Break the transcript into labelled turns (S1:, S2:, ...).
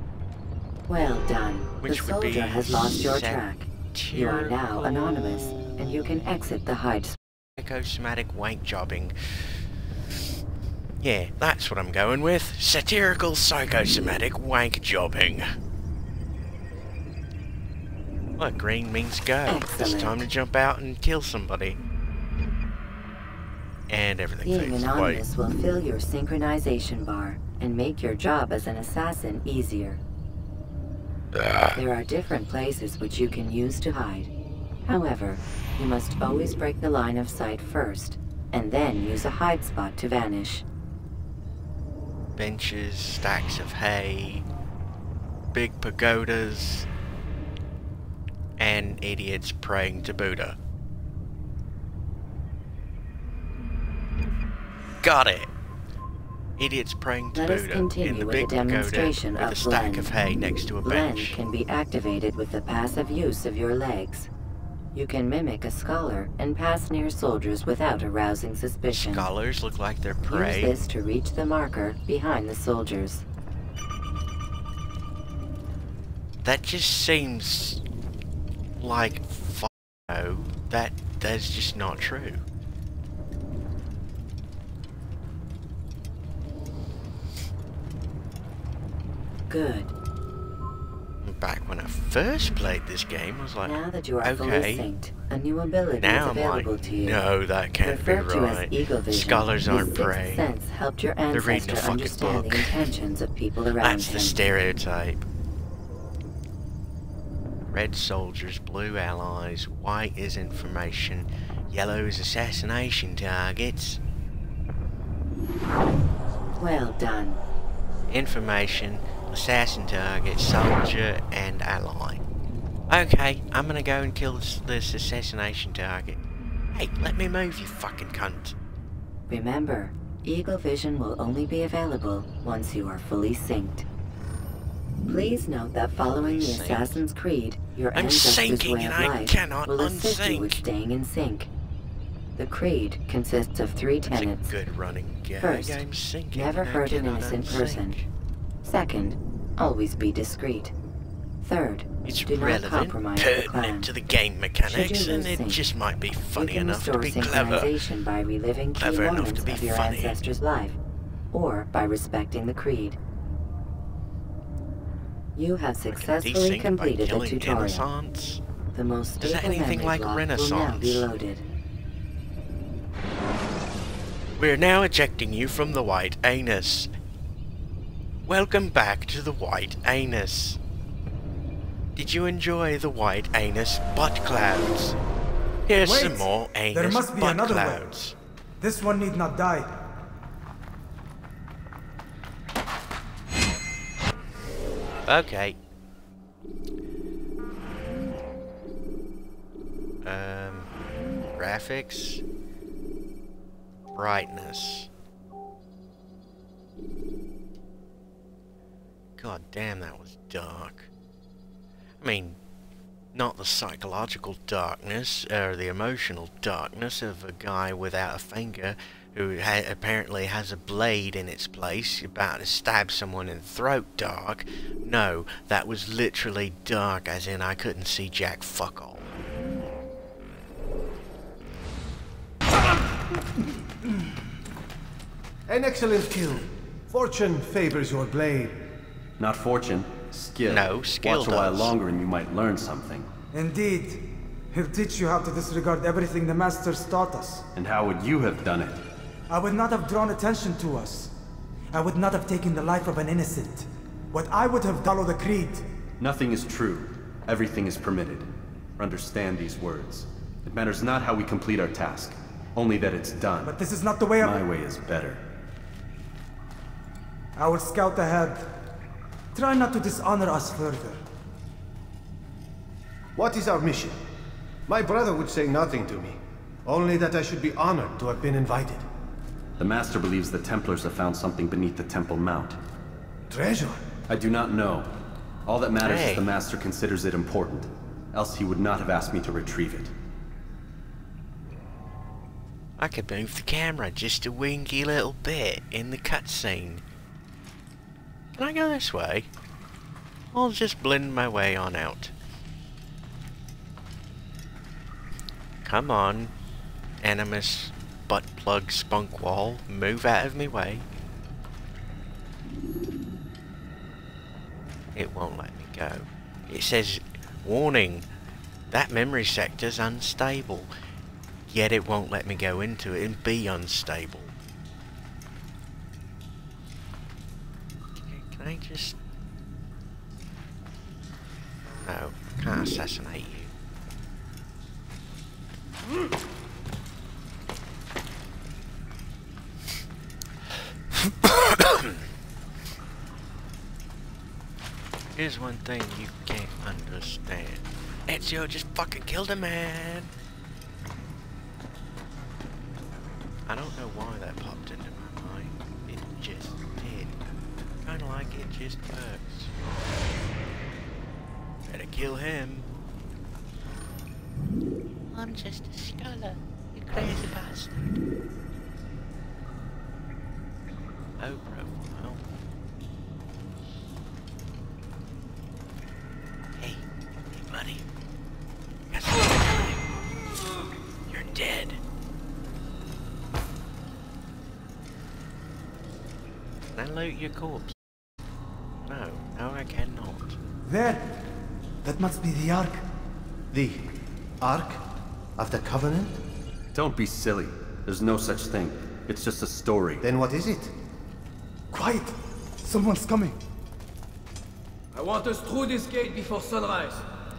S1: Well done.
S2: Which
S1: the
S2: would be
S1: soldier has lost your track. You are now anonymous, and you can exit the hide
S2: Psychosomatic wank jobbing. Yeah, that's what I'm going with. Satirical psychosomatic wank jobbing. Look, green means go. It's time to jump out and kill somebody. And everything
S1: Being
S2: fades away.
S1: anonymous will fill your synchronization bar and make your job as an assassin easier. Ah. There are different places which you can use to hide. However, you must always break the line of sight first, and then use a hide spot to vanish.
S2: Benches, stacks of hay, big pagodas, and idiots praying to Buddha. Got it! Idiots praying to
S1: Let
S2: Buddha in the big pagoda with a stack
S1: blend.
S2: of hay next to a
S1: Blend
S2: bench.
S1: can be activated with the passive use of your legs. You can mimic a scholar and pass near soldiers without arousing suspicion.
S2: Scholars look like they're
S1: Use this to reach the marker behind the soldiers.
S2: That just seems like f- no. That that's just not true.
S1: Good.
S2: Back when I first played this game, I was like,
S1: Now that you are
S2: okay.
S1: synced, a new ability
S2: Now
S1: is
S2: I'm like,
S1: available to you.
S2: no, that can't be
S1: Referred to as
S2: right.
S1: Eagle Vision,
S2: Scholars aren't prey.
S1: sense helped your
S2: They're reading a fucking book.
S1: the intentions of people around
S2: That's
S1: him.
S2: the stereotype. Red soldiers, blue allies, white is information, yellow is assassination targets.
S1: Well done.
S2: Information, assassin target, soldier, and ally. Okay, I'm gonna go and kill this, this assassination target. Hey, let me move, you fucking cunt.
S1: Remember, Eagle Vision will only be available once you are fully synced. Please note that following the Assassin's Creed, your
S2: I'm
S1: ancestors' way
S2: and
S1: of
S2: I
S1: life
S2: cannot
S1: will assist you with staying in sync. The Creed consists of three
S2: a
S1: tenets.
S2: good running game.
S1: First, Never hurt an innocent
S2: unsync.
S1: person. Second, always be discreet. Third,
S2: It's
S1: do not
S2: relevant,
S1: compromise the clan.
S2: pertinent to the game mechanics, and it
S1: sync,
S2: just might be funny enough to be clever.
S1: by reliving
S2: Clever enough to be
S1: of your
S2: funny.
S1: ancestor's life, or by respecting the creed. You have successfully completed the tutorial.
S2: innocents.
S1: The most
S2: Is that anything like
S1: block will now be
S2: Renaissance?
S1: loaded.
S2: We're now ejecting you from the White Anus. Welcome back to the White Anus. Did you enjoy the White Anus butt clouds? Here's
S3: Wait,
S2: some more anus there
S3: must be
S2: butt
S3: another way. This one need not die.
S2: Okay. Um, graphics, brightness. God damn, that was dark. I mean, not the psychological darkness or the emotional darkness of a guy without a finger who ha- apparently has a blade in its place about to stab someone in the throat dark. No, that was literally dark as in I couldn't see jack fuck all.
S4: An excellent kill. Fortune favors your blade.
S5: Not fortune, skill.
S2: No, skill
S5: Watch a while longer and you might learn something.
S3: Indeed. He'll teach you how to disregard everything the Masters taught us.
S5: And how would you have done it?
S3: I would not have drawn attention to us. I would not have taken the life of an innocent. What I would have followed the creed.
S5: Nothing is true. Everything is permitted. Understand these words. It matters not how we complete our task, only that it's done.
S3: But this is not the way of...
S5: My way is better.
S3: I will scout ahead. Try not to dishonor us further.
S4: What is our mission? My brother would say nothing to me. Only that I should be honored to have been invited.
S5: The Master believes the Templars have found something beneath the Temple Mount.
S4: Treasure?
S5: I do not know. All that matters
S2: Hey.
S5: is the Master considers it important. Else he would not have asked me to retrieve it.
S2: I could move the camera just a winky little bit in the cutscene. Can I go this way? I'll just blend my way on out. Come on, animus butt plug spunk wall, move out of me way. It won't let me go. It says, warning, that memory sector's unstable. Yet it won't let me go into it and be unstable. Can I just... No, can't assassinate you. Here's one thing you can't understand. Ezio just fucking killed a man! I don't know why that popped into my Kinda like it just works. Better kill him. I'm just a scholar, you crazy bastard. Oh, profile. Hey, hey, buddy. Got something for you. You're dead. I loot your corpse?
S3: There! That must be the Ark.
S4: The Ark of the Covenant?
S5: Don't be silly. There's no such thing. It's just a story.
S4: Then what is it?
S3: Quiet! Someone's coming.
S6: I want us through this gate before sunrise.